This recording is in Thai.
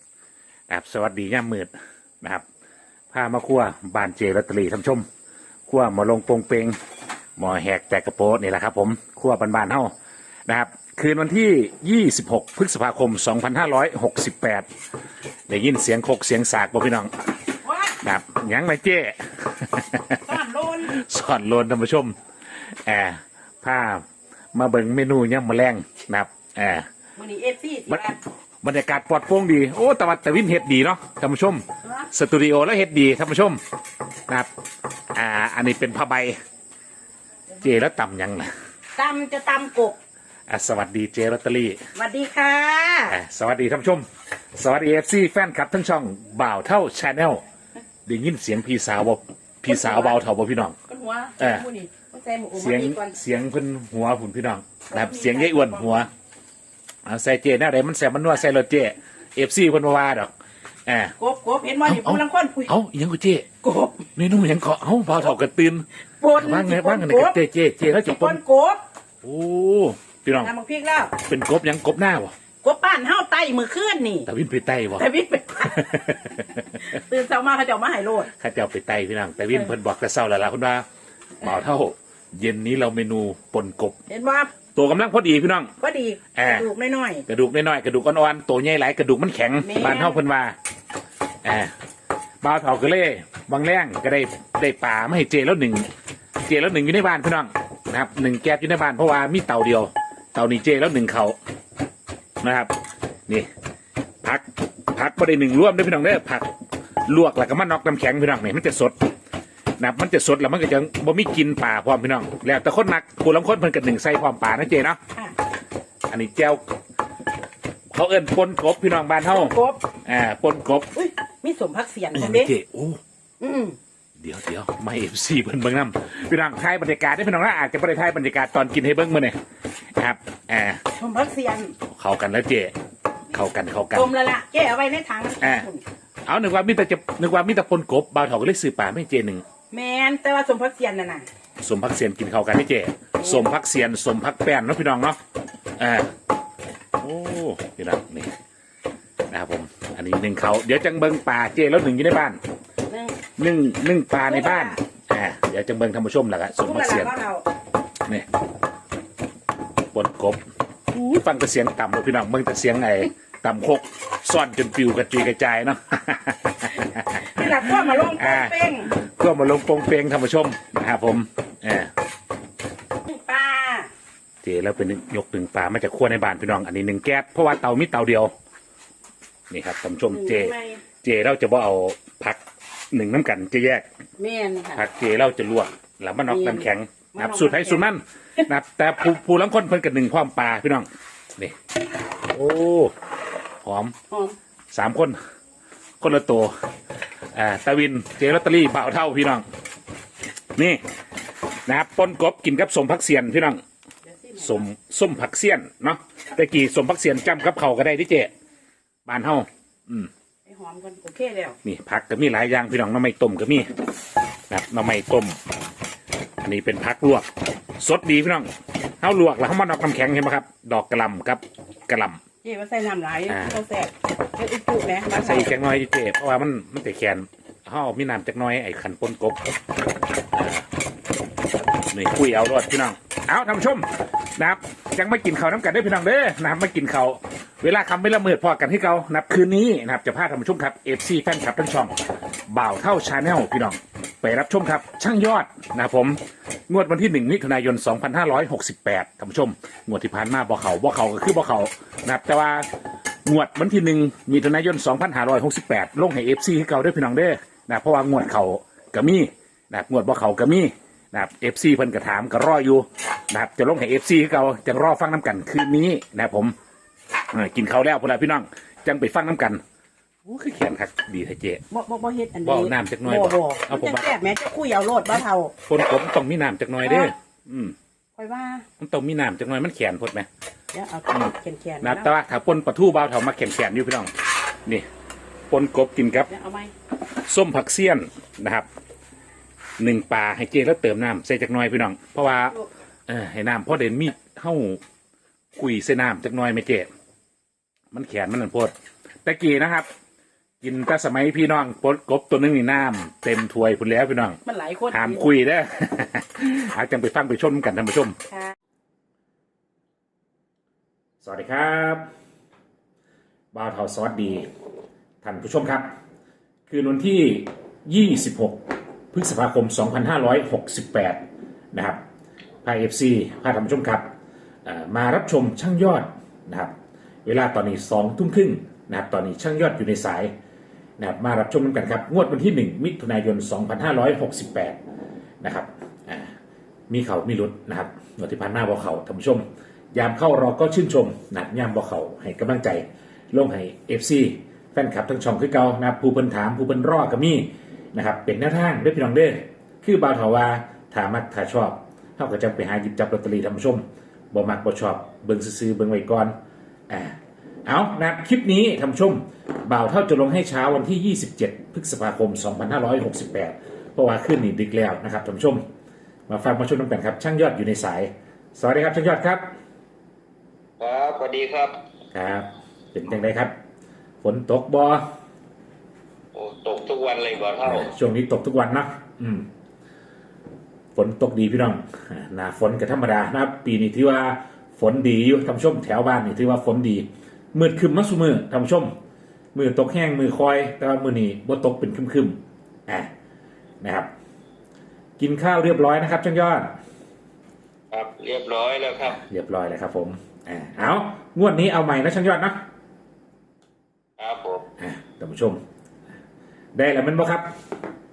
นะครับสวัสดีย่ามมืดนะครับพามาคั่วบานเจลอตเตอรี่ท่านผู้ชมคั่วหมอลงโปงเปงหมอแหกแจกกระโปรงนี่แหละครับ ผมคั่วบานๆเท่านะครับ คืนวันที่ 26 พฤษภาคม 2568 ได้ยินเสียงโคกเสียงสากบ่พี่น้องว้านะครับหยังไงเจ้ต้อนโลนสอนโลนท่านผู้ชมแอร์ผ้ามาเบิ่งเมนูย่ำมะแรงนะครับแอร์มือนี้เอฟซีสิบรรครั บบรรยากาศปลอดโปร่งดี โอ้ตะวันตะวินเฮ็ดดีเนาะท่านผู้ชม สตูดิโอแล้วเฮ็ดดีท่านผู้ชมนะครับ อ่า อันนี้เป็นผ้าใบ เจแล้วต่ำยังนะตำจะตำกบอะสวัสดีเจลอตเตอรี่สวัสดีค่ะ อะสวัสดีท่านผู้ชม สวัสดีเอฟซีแฟนคลับทั้งช่องบ่าวเท่าชาแนลได้ยินเสียงพี่สาวบ่พี่สาวเบาวเท่าบ่พี่น้อง ก้นหัวเออมือนี้ก็ใส่หมูเสียงมาดีก่อนเสียงเพิ่นหัวผุนพี่น้องนะครับเสียงยายอ้วนหัว เอาใส่เจแนวใดมันแสบมันนัวใส่รถเจเอฟซีเพิ่นบ่ว่าดอกอ่า กบกบเห็นว่าอยู่กำลังคนคุยเอ้าอิหยังกูเจกบเมนูอิหยังเกาะเอ้าบ่าวเท่าก็ตื่นปนว่างไงสิปว่างไงกกับบเจเจเจแล้วจะปปนนกบโอ้พี่น้องน้ำมักพริกแล้วเป็นกบหยังกบหน้าบ่กบป้านเฮาไตมือเคลื่อนนี่ แต่วินไปไต้บ่ แต่วิทย์เป็นตื่นเช้ามาเขาจะเอามาให้โลด ข้าเจ้าไปไต้พี่น้องแต่วินเพิ่นบอกแต่เช้าแล้วล่ะคุณว่าบ่าวเท่า เย็นนี้เราเมนูปนกบ เห็นว่า ตัวกำลังพอดีพี่น้อง ก็ดีเออดูกน้อยกระดูกน้อยๆกระดูกอ่อนๆตัวใหญ่หลายกระดูกมันแข็งแม่บ้านเฮาเพิ่นว่าแอบบ่าวเฒ่าก็เลยบางแรงก็ได้ได้ปลามาให้เจแล้วหนึ่งเจแล้วหนึ่งอยู่ในบ้านพี่น้องนะครับหนึ่งแก๊สอยู่ในบ้านเพราะว่ามีเตาเดียว เตานี้เจแล้วหนึ่งเขานะครับ นี่ผักผักบ่ได้หนึ่งร่วมเด้วยพี่น้องเด้อผักลวกแล้วก็มานอกน้ำแข็งพี่น้องนี่มันจะสด นะครับมันจะสดแล้วมันก็จะบ่มีกลินป่าพร้อมพี่น้อง แล้วแต่คนมักผู้ลางคนเพิ่นก็หนึ่งใส่พร้อมป่านะเจเนาะๆค่ะอันนี้แจ้วเขาเอิ้นปนกบพี่น้องบ้านเฮากบอ่าปนกบอุ้ยมีสมพักเสียนเอคอนเด้เจ๊โอ้อืมเดี๋ยวเดี๋ยวมาเอฟซีเพิ่นเบิ่งน้ำพี่น้องถ่ายบรรยากาศได้พี่น้องนะอาจจะไม่ได้ถ่ายบรรยากาศตอนกินให้เบิ่งมื้อนี่นะครับอ่าสมพักเสียนเข้ากันแล้วเจ๊เข้ากันเข้ากันกลมแล้วล่ะแกเอาไว้ในถังอ่า เอานึกว่ามีแต่จะนึกว่ามีแต่ปนกบบ่าวเฒ่าก็เลยซื้อปลาไม่เจหนึ่ง แมนแต่ว่าสมพักเสียนน่ะน่ะสมพักเสียนกินเข้ากันให้เจ๊สมพักเสียนสมพักแป้นเนาะพี่น้องเนาะอ่าโอ้พี่น้องนี่นะครับผม อันนี้หนึ่งเขาเดี๋ยวจังเบิ่งปลาเจ๊แล้วหนึ่งอยู่ในบ้านหนึ่งนึ่งนึ่งปลาในบ้านอ่าเดี๋ยวจะเบิ่งท่านผู้ชมแหละครับสมทุกมาระเสียดังบเรานี่ปนกบอู้ฟังแต่เสียงต่ำเลยพี่น้องเบิ่งแต่เสียงไงต่ำโคกซ่อนจนปิวกระจุยกระจายเนาะ นี่แหละพวกมาลงอ่า เป้ง ก็มาลงโปงเปงท่านผู้ชมนะครับผมเอ่าปลาเจแล้วเป็นยกหนึ่งปลามาจากขั้วในบ้านพี่น้อง อันนี้หนึ่งแก๊สเพราะว่าเตามีเตาเดียว นี่ครับท่านผู้ชมเจ เจเราจะบ่เอาผักหนึ่งน้ำกันจะแยก แม่นค่ะ ผักเจเราจะลวกแล้วมันนอกน้ำแข็งนะครับมันนอกสูตรไทยน้ำแข็งสูตรมันนะครับแต่ผู้ผู้ลังคนเพิ่นกับหนึ่งพร้อมปลาพี่น้องนี่โอ้หอมหอม สามคน คนละตัว อ่าตาวินเจลอตเตอรี่เบาเท่าพี่น้อง นี่นะครับปนกบกินกับสมผักเสียนพี่น้องเดี๋ยวสิสมส้มผักเสียนเนาะแต่กี่สมผักเสียนจำกับเขาวก็ได้ที่เจบ้านเฮาอืมไอ้หอมกันโอเคแล้วนี่ผักก็มีหลายอย่างพี่น้องหน้ำไม่ต้มก็มีนะครับหน้ำไม่ต้ม อันนี้เป็นผักลวก สดดีพี่น้องเฮาลวกแล้วเฮามาดอกน้ำแข็งเห็นไหมครับ ดอกกระหลำครับกระหลเจ๊ว่าใส่น้ำไหลายอ่าเขาแซ่บเอ้ยอุจุแหมำใส่อีกแกงน้อยอีเจเพราะว่ามันมันแต่แคนเฮามีน้ำจักหน้อยไอ้ขันปนกบอ่านี่คุยเอารอดพี่น้องเอาท่านผู้ชมนะครับยังไม่กินข้าวน้ำกันได้อพี่น้องเด้อนะครับไม่กินข้าวเวลาคำไม่ละเมิดพอกันให้เขานะครับคืนนี้นะครับจะพาท่านผู้ชมครับเอฟซีแฟนคลับทั้งช่องบ่าวเท่าชาแนลพี่น้อง ไปรับชมครับ ช่างยอดนะครับผมงวดวันที่หนึ่งมิถุนายน 2568ท่านผู้ชม งวดที่ผ่านมาบ่อเขาบ่อเขาก็คือบ่อเขานะครับแต่ว่างวดวันที่หนึ่งมิถุนายน 2568 ลงให้เอฟซีให้เก่าด้วยพี่น้องเด้อนะเพราะว่างวดเขาก็มีนะครับงวดบ่อเขาก็มีนะครับเอฟซีเพิ่นกระถามก็รออยู่นะครับจะลงให้เอฟซีให้เก่าจะรอฟังน้ำกันคืนนี้นะครับผมเออกินเขาวแล้วพวกเราพี่น้องจังไปฟังน้ำกัน อ้คือแขนคักดีแท้เจ บ่บ่บ่เฮ็ดอันบ่นี้เอาน้ำจักหน่อยบ่บ่บ่เอาผมมันว่าจะแซ่บแหม่จะคุยเอาโลดบ่เท่าคนผมต้องมีน้ำจักหน่อยเด้ออืมค่อยว่ามันต้องมีน้ำจักหน่อยมันแขนพดไหมเดี๋ยวเอาแข็งแข็งนะแต่ว่าถ้าปนปลาทูเบาเถามาแขนแขนๆอยู่พี่น้อง นี่ปนกบกินกับ เดี๋ยวเอาไหมส้มผักเสี้ยนนะครับหนึ่งปลาให้เจแล้วเติมน้ำใส่จักหน่อยพี่น้อง เพราะว่า เออให้น้ำเพราะเด่นมีเข้าคุยใส่น้ำจักหน่อยไหม่เจมันแขนมันนั่นโพดตะกี้นะครับ กินแต่สมัยพี่น้องปดกบตัวหนึงนี่น้ำเต็มถ้วยพุ่นแล้วพี่น้องมันหลายคนหามคุยเด้อ อาจังไปฟังไปชมกันท่านผู้ชม ค่ะสวัสดีครับบ่าวเทาซอสดีท่านผู้ชมครับ คืนวันที่ 26 พฤษภาคม 2568 นะครับพาเอฟซีพาท่านผู้ชมครับเอ่อมารับชมช่างยอดนะครับ เวลาตอนนี้2ทุ่มครึ่งนะครับ ตอนนี้ช่างยอดอยู่ในสาย นะครับมารับชมกันครับ งวดวันที่ 1 มิถุนายน 2568 นะครับมีเขามีรุดนะครับหนวดที่พันหน้าบอเขาท่านผู้ชม ยามเข้าเราก็ชื่นชมนะยามบอเขาให้กำลังใจลงให้เอฟซีแฟนคลับทั้งช่องคือเก่านะครับผู้เพิ่นถามผู้เพิ่นรอกับมีนะครับเป็นแนวทางเด้พี่น้องเด้อคือบาวถาว่าถามักถ้าชอบเท่ากับจังไปหาหยิบจับลอตเตอรี่ท่านผู้ชมบ่มักบ่ชอบเบิ่งซื้อเบิ่งไว้ก่อนอ่า เอานะครับคลิปนี้ท่านผู้ชมบ่าวเท่าจะลงให้เช้าวันที่ 27 พฤษภาคม 2568 เพราะว่าขึ้นนี่ดึกแล้วนะครับท่านผู้ชม มาฟังมาชมน้ำกันครับ ช่างยอดอยู่ในสาย สวัสดีครับช่างยอดครับ ครับสวัสดีครับ ครับ เป็นยังไงครับ ฝนตกบอโอ้ตกทุกวันเลยบ่เท่า ช่วงนี้ตกทุกวันเนอะอืม ฝนตกดีพี่น้องอ่าหนาฝนกับธรรมดานะครับปีนี้ที่ว่าฝนดีอยู่ทำชมแถวบ้านนี่ที่ว่าฝนดี มืดครึมมัสุมือทำชม มือตกแห้งมือคอย แต่ว่ามือนี้บ่ตกเป็นครึมๆอ่านะครับ กินข้าวเรียบร้อยนะครับช่างยอด ครับเรียบร้อยแล้วครับ เรียบร้อยเลยครับ ผมอ่าเอางวดนี้เอาใหม่นะช่างยอดนะครับผมอ่าท่านผู้ชม ได้แล้วแมันบ่ครับ